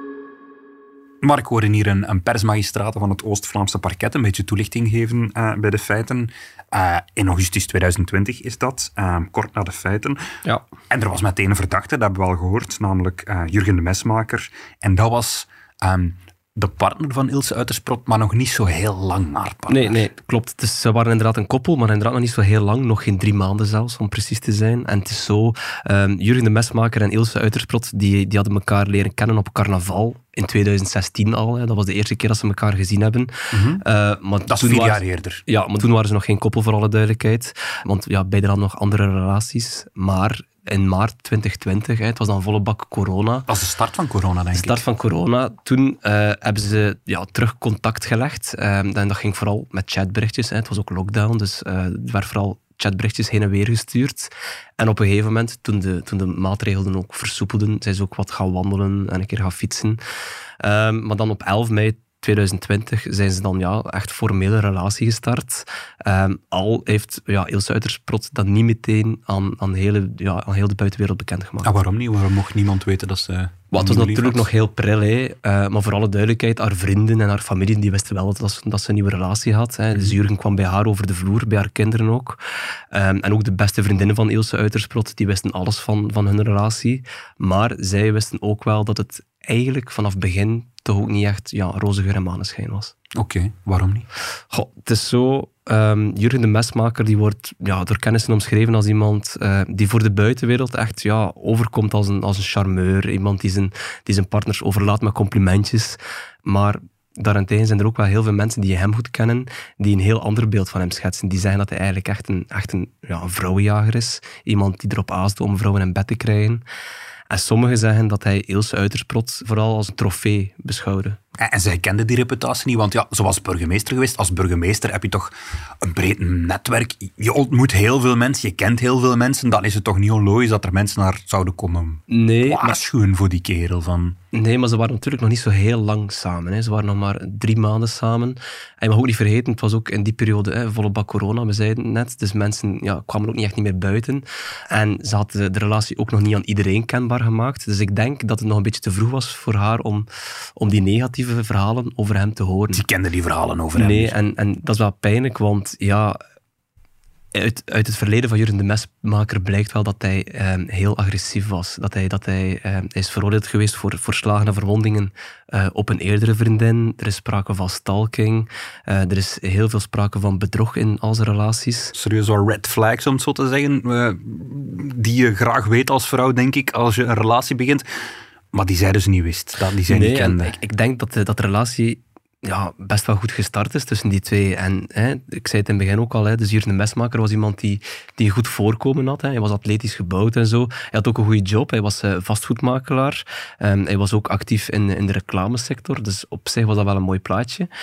Mark hoorde hier een, een persmagistraat van het Oost-Vlaamse parket een beetje toelichting geven uh, bij de feiten. Uh, in augustus 2020 is dat, uh, kort na de feiten. Ja. En er was meteen een verdachte, dat hebben we al gehoord, namelijk Jurgen de Mesmaker. En dat was um, de partner van Ilse Uitersprot, maar nog niet zo heel lang maar partner. Nee, nee, klopt. Ze waren inderdaad een koppel, maar inderdaad nog niet zo heel lang, nog geen drie maanden zelfs, om precies te zijn. En het is zo, um, Jurgen de Mesmaker en Ilse Uitersprot, die, die hadden elkaar leren kennen op carnaval in 2016 al. Hè. Dat was de eerste keer dat ze elkaar gezien hebben. Mm -hmm. uh, maar dat is vier jaar eerder. Ja, maar toen waren ze nog geen koppel, voor alle duidelijkheid. Want ja, beiden hadden nog andere relaties. Maar in maart 2020, hè, het was dan volle bak corona. Dat was de start van corona, denk ik. De start van corona. Toen uh, hebben ze ja, terug contact gelegd. Uh, en dat ging vooral met chatberichtjes. Hè. Het was ook lockdown, dus uh, er werd vooral chatberichtjes heen en weer gestuurd. En op een gegeven moment, toen de, toen de maatregelen ook versoepelden, zijn ze ook wat gaan wandelen en een keer gaan fietsen. Um, maar dan op 11 mei 2020 zijn ze dan ja, echt formele relatie gestart. Um, al heeft ja, Uitersprot dat niet meteen aan, aan, hele, ja, aan heel de buitenwereld bekendgemaakt. Ah, waarom niet? Waarom mocht niemand weten dat ze... Wat was natuurlijk nog heel pril, hè. Uh, maar voor alle duidelijkheid, haar vrienden en haar familie die wisten wel dat, dat ze een nieuwe relatie had. Hè. Dus Jurgen kwam bij haar over de vloer, bij haar kinderen ook. Um, en ook de beste vriendinnen van Ilse Uitersprot, die wisten alles van, van hun relatie. Maar zij wisten ook wel dat het eigenlijk vanaf begin toch ook niet echt ja, roze geur en maneschijn was. Oké, okay, waarom niet? Goh, het is zo, um, Jurgen de Mesmaker die wordt ja, door kennissen omschreven als iemand uh, die voor de buitenwereld echt ja, overkomt als een, als een charmeur. Iemand die zijn, die zijn partners overlaat met complimentjes. Maar daarentegen zijn er ook wel heel veel mensen die hem goed kennen, die een heel ander beeld van hem schetsen. Die zeggen dat hij eigenlijk echt een, echt een, ja, een vrouwenjager is. Iemand die erop aast om vrouwen in bed te krijgen. En sommigen zeggen dat hij Ilse Uitersprot vooral als een trofee beschouwde. En zij kende die reputatie niet, want ja, ze was burgemeester geweest. Als burgemeester heb je toch een breed netwerk. Je ontmoet heel veel mensen, je kent heel veel mensen. Dan is het toch niet onlogisch dat er mensen naar zouden komen nee, waarschuwen voor die kerel. Van... Nee, maar ze waren natuurlijk nog niet zo heel lang samen. Hè. Ze waren nog maar drie maanden samen. En je mag ook niet vergeten, het was ook in die periode hè, volle bak corona, we zeiden het net. Dus mensen ja, kwamen ook niet echt niet meer buiten. En ze had de, de relatie ook nog niet aan iedereen kenbaar gemaakt. Dus ik denk dat het nog een beetje te vroeg was voor haar om, om die negatieve verhalen over hem te horen. Ze kenden die verhalen over hem. Nee, en, en dat is wel pijnlijk, want ja, uit, uit het verleden van Jurgen de Mesmaker blijkt wel dat hij eh, heel agressief was. Dat hij, dat hij, eh, hij is veroordeeld geweest voor, voor slagen en verwondingen uh, op een eerdere vriendin. Er is sprake van stalking. Uh, er is heel veel sprake van bedrog in al zijn relaties. Serieus wel red flags, om het zo te zeggen, uh, die je graag weet als vrouw, denk ik, als je een relatie begint. Maar die zij dus niet wist, dat die zij nee, niet kende. Ik, ik, denk dat de, dat de relatie ja, best wel goed gestart is tussen die twee. En hè, ik zei het in het begin ook al, hè, dus hier de mesmaker was iemand die, die een goed voorkomen had. Hè. Hij was atletisch gebouwd en zo. Hij had ook een goede job. Hij was uh, vastgoedmakelaar. Um, hij was ook actief in, in de reclamesector. Dus op zich was dat wel een mooi plaatje.